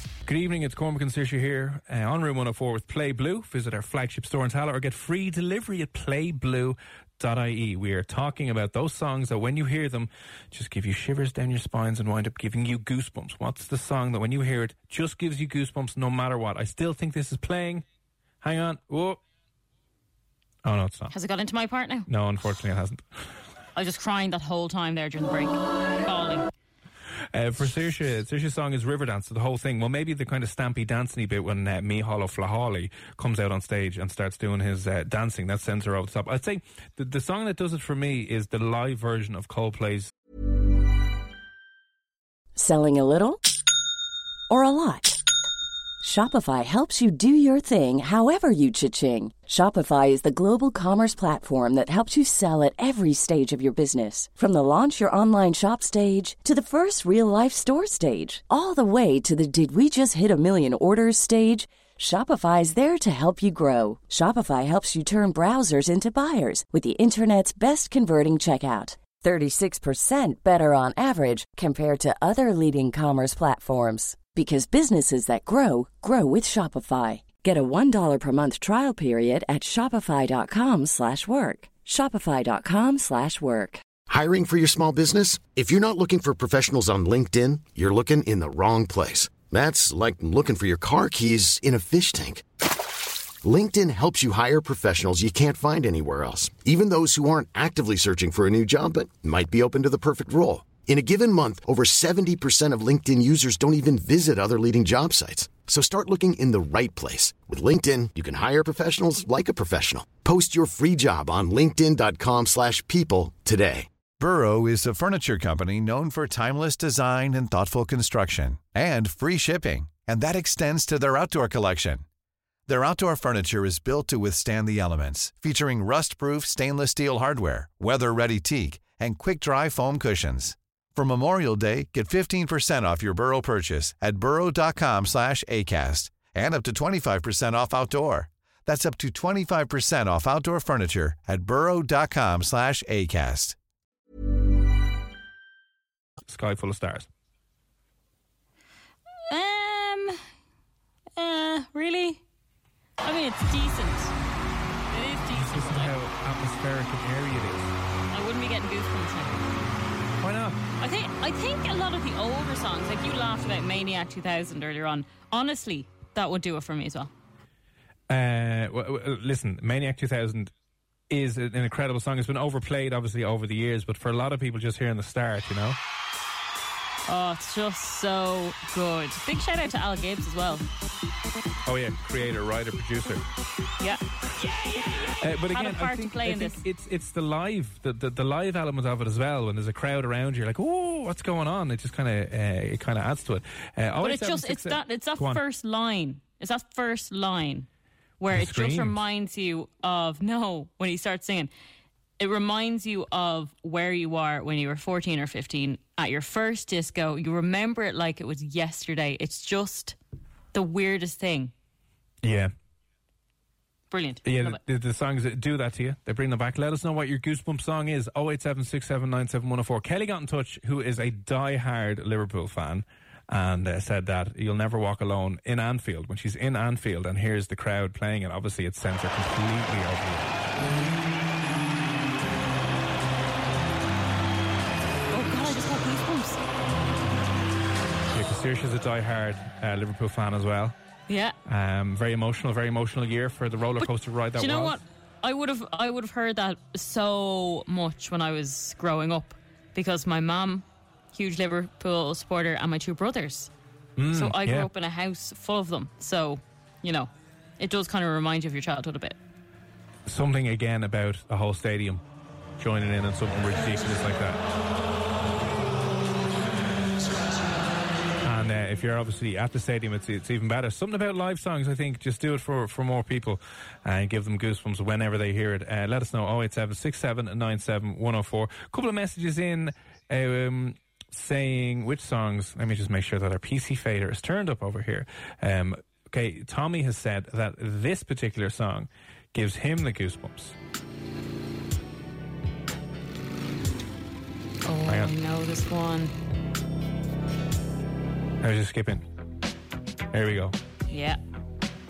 Good evening, it's Cormac and Saoirse here uh, on Room 104 with Play Blue. Visit our flagship store in Tallaght or get free delivery at playblue.ie. We are talking about those songs that when you hear them, just give you shivers down your spines and wind up giving you goosebumps. What's the song that when you hear it, just gives you goosebumps no matter what? I still think this is playing. Hang on. Whoa. Oh, no, it's not. has it got into my part now? No, unfortunately, it hasn't. I was just crying that whole time there during the break, bawling. Uh, for Saoirse, Saoirse's song is Riverdance, so the whole thing. Well, maybe the kind of stampy, dancey bit when uh, Michael Flatley comes out on stage and starts doing his uh, dancing. That sends her over the top. I'd say the, the song that does it for me is the live version of Coldplay's Selling a little or a lot? Shopify helps you do your thing however you cha-ching. Shopify is the global commerce platform that helps you sell at every stage of your business. From the launch your online shop stage to the first real life store stage, all the way to the did we just hit a million orders stage. Shopify is there to help you grow. Shopify helps you turn browsers into buyers with the internet's best converting checkout. 36% better on average compared to other leading commerce platforms because businesses that grow grow with Shopify. Get a $1 per month trial period at shopify.com/work. slash work. shopify.com/work. Hiring for your small business? If you're not looking for professionals on LinkedIn, you're looking in the wrong place. That's like looking for your car keys in a fish tank. LinkedIn helps you hire professionals you can't find anywhere else, even those who aren't actively searching for a new job but might be open to the perfect role. In a given month, over 70% of LinkedIn users don't even visit other leading job sites. So start looking in the right place. With LinkedIn, you can hire professionals like a professional. Post your free job on linkedin.com/people slash people today. Burrow is a furniture company known for timeless design and thoughtful construction and free shipping, and that extends to their outdoor collection. Their outdoor furniture is built to withstand the elements, featuring rust-proof stainless steel hardware, weather-ready teak, and quick-dry foam cushions. For Memorial Day, get 15% off your Burrow purchase at burrow.com slash ACAST and up to 25% off outdoor. That's up to 25% off outdoor furniture at burrow.com slash ACAST. Sky Full of Stars. Um, uh, really? I mean, it's decent. It is decent. This is how atmospheric and airy it is. Think I think a lot of the older songs, like you laughed about Maniac 2000 earlier on. Honestly, that would do it for me as well. Uh, w- w- listen, Maniac 2000 is an incredible song. It's been overplayed, obviously, over the years, but for a lot of people just hearing the start, you know. Oh, it's just so good. Big shout out to Al Gibbs as well. Oh yeah, creator, writer, producer. Yeah. Uh, but again, I think, I in think it's it's the live the, the the live element of it as well. When there's a crowd around you, you're like, oh, what's going on? It just kind of uh, it kind of adds to it. Uh, But it's just it's that it's that first line It's that first line where The it screams. just reminds you of no when he starts singing. It reminds you of where you are when you were 14 or 15 at your first disco. You remember it like it was yesterday. It's just the weirdest thing. Yeah. Brilliant. Yeah, the, the songs that do that to you, they bring them back. Let us know what your goosebump song is. 08767971004. Kelly got in touch, who is a die-hard Liverpool fan, and uh, said that you'll never walk alone in Anfield. When she's in Anfield and hears the crowd playing it, obviously it sends her completely over. Oh God, just got goosebumps. Yeah, because Saoirse's a die-hard uh, Liverpool fan as well. Yeah. Um, very emotional, very emotional year for the roller coaster ride that Do you know what? I would have I would have heard that so much when I was growing up because my mum, huge Liverpool supporter, and my two brothers. so I grew Mm, yeah. up in a house full of them. So, you know, it does kind of remind you of your childhood a bit. Something again about a whole stadium joining in on something ridiculous like that. If you're obviously at the stadium, it's it's even better. Something about live songs, I think, just do it for, for more people and give them goosebumps whenever they hear it. Uh, let us know 087 6797 104. couple of messages in um, saying which songs. Let me just make sure that our PC fader is turned up over here. Um, okay, Tommy has said that this particular song gives him the goosebumps. Oh, I know this one. I was just skipping. There we go. Yeah.